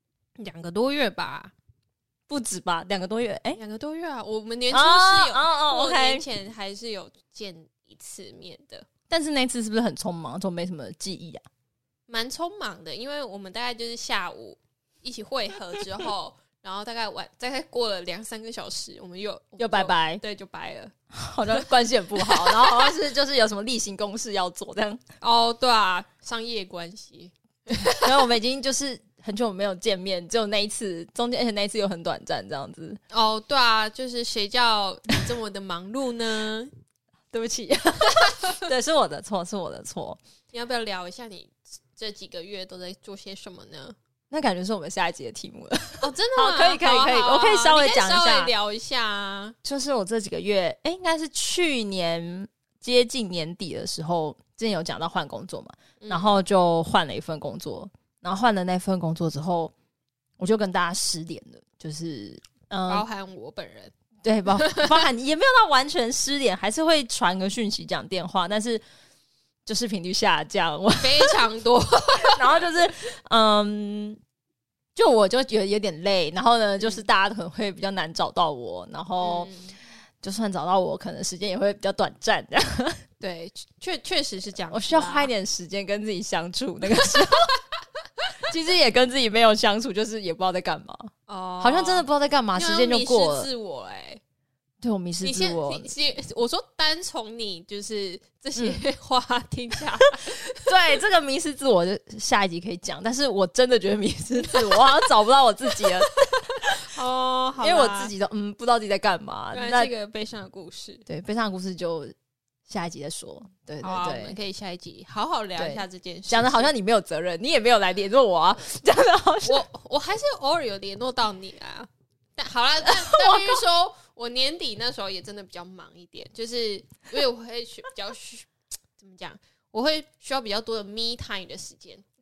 两个多月吧，不止吧，两个多月。哎、两个多月啊。我们年初哦是有，哦哦过年，OK。前还是有见一次面的，但是那次是不是很匆忙，都没什么记忆啊？蛮匆忙的，因为我们大概就是下午一起汇合之 后，然后大概晚大概过了两三个小时，我们又又拜，拜，对，就拜了。好像关系很不 好，然后好像是就是有什么例行公事要做这样。哦，对啊，商业关系，然后我们已经就是很久没有见面，只有那一次，中间而且那一次又很短暂，这样子。哦，对啊，就是谁叫你这么的忙 碌呢？对不起， 对，是我的错，是我的错。你要不要聊一下你这几个月都在做些什么呢？那感觉是我们下一集的题目了。哦，真的吗？好可以可以 好啊可以好啊我可以稍微你可讲一下稍微聊一下啊。就是我这几个月，哎、应该是去年接近年底的时候，之前有讲到换工作嘛，嗯然后就换了一份工作，然后换了那份工作之后，我就跟大家失联了，就是嗯、包含我本人，对，包包含也没有到完全失联，还是会传个讯息、讲电话，但是就是频率下降， 我非 常多。然后就是嗯。就我就觉得有点累，然后呢，就是大家可能会比较难找到我，然后嗯就算找到我，可能时间也会比较短暂。这样对，确确实是这样子啊。我需要花一点时间跟自己相处。那个时候，其实也跟自己没有相处，就是也不知道在干嘛，哦，好像真的不知道在干嘛，因时为间就过迷失了。自我哎，对我迷失你自先我，你先，我说单从你就是这些嗯 话听下 来，对这个迷失自我，就下一集可以讲。但是我真的觉得迷失自 我，我好像找不到我自己了，哦，好因啦为我自己都嗯不知道自己在干嘛。原那来这个悲伤的故事。对悲伤的故事就下一集再说。对好啊，对我对，们可以下一集好好聊对一下这件事情。讲的好像你没有责任，你也没有来联络我啊，讲的好像我我还是偶尔有联络到你啊。但好啦， 但但必须说，我年底那时候也真的比较忙一点，就是因为我会需比较需怎么讲，我会需要比较多的 me time 的时间。